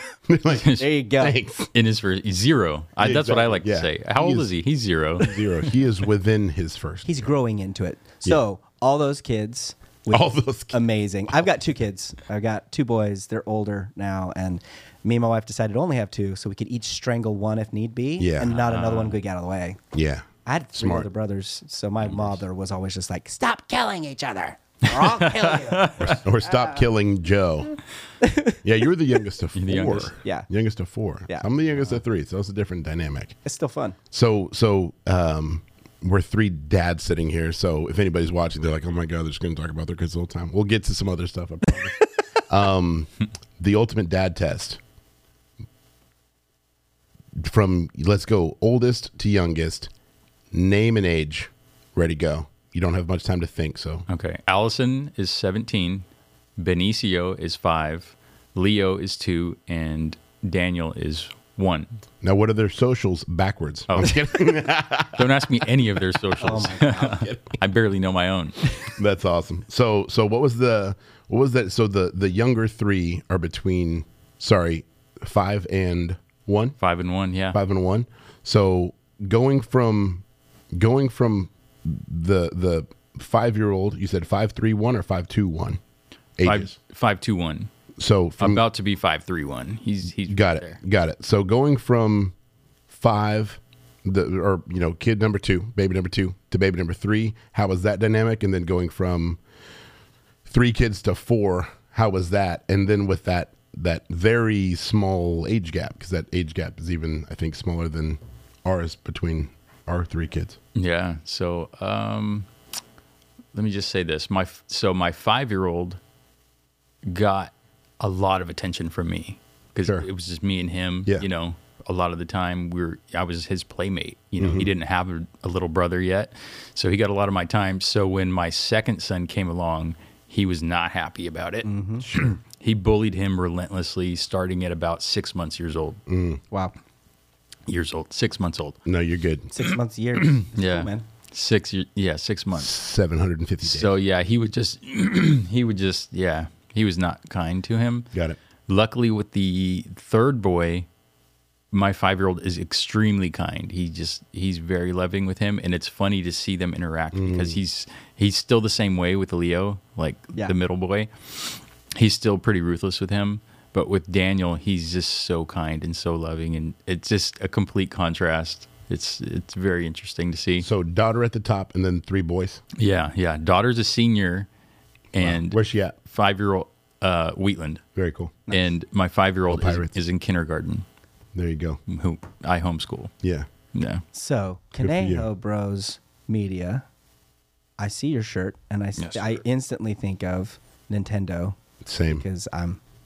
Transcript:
like, there you go. thanks. And it's for zero. I, that's what I Exactly, like yeah. to say. How He old is- is he? He's zero. Zero. He is within his first. He's growing into it. So all those kids. With all those. Kids. amazing. I've got two kids. I've got two boys. They're older now, and me and my wife decided to only have two, so we could each strangle one if need be, Yeah. and not another one could get out of the way. yeah. I had three Smart. older brothers, so my mother was always just like, "Stop killing each other, or I'll kill you." Or stop Uh. killing Joe. yeah, you're the youngest of four. the youngest. Yeah. Youngest of four. Yeah. I'm the youngest of three, so it's a different dynamic. It's still fun. So so um we're three dads sitting here. So if anybody's watching, they're like, "Oh my god, they're just going to talk about their kids the whole time." We'll get to some other stuff. I promise. um, the ultimate dad test from let's go oldest to youngest, name and age. Ready, go. You don't have much time to think, so Okay. Allison is 17. Benicio is five. Leo is two. And Daniel is one. now what are their socials backwards? Oh, I'm kidding. Don't ask me any of their socials. Oh, I barely know my own. That's awesome. So so what was the what was that? So the the younger three are between sorry five and one. Five and one. Yeah. five and one. So going from going from the the five year old, you said five three one or five two one ages. Five five two one. so from About to be five three one. He's he's Got it. there. Got it. So going from five, the or you know, kid number two, baby number two, to baby number three. How was that dynamic? And then going from three kids to four. How was that? And then with that that very small age gap, because that age gap is even I think smaller than ours between our three kids. Yeah. So um, let me just say this. My f- so my five year old got a lot of attention from me because Sure. it was just me and him. Yeah. You know, a lot of the time we were I was his playmate. You know, Mm-hmm. he didn't have a, a little brother yet, so he got a lot of my time. So when my second son came along, he was not happy about it. Mm-hmm. Sure. he bullied him relentlessly, starting at about six months years old. Wow. Years old, six months old. No, you're good. Six months, years. That's Yeah, Cool, man. six. ye- Yeah, six months. Seven hundred and fifty days. So yeah, he would just he would just yeah, he was not kind to him. Got it. Luckily with the third boy, my 5-year-old is extremely kind. He just he's very loving with him and it's funny to see them interact Mm. because he's he's still the same way with Leo, like Yeah. the middle boy. He's still pretty ruthless with him, but with Daniel, he's just so kind and so loving and it's just a complete contrast. It's it's very interesting to see. So daughter at the top, and then three boys. Yeah, yeah. Daughter's a senior, and Where's she at? five year old uh, Wheatland, Very cool. and my five year old Oh, is, Pirates. is in kindergarten. There you go. Who I homeschool. Yeah. Yeah, So, for you. Conejo Bros Media. I see your shirt, and I s- Yes, I instantly think of Nintendo Same. because I'm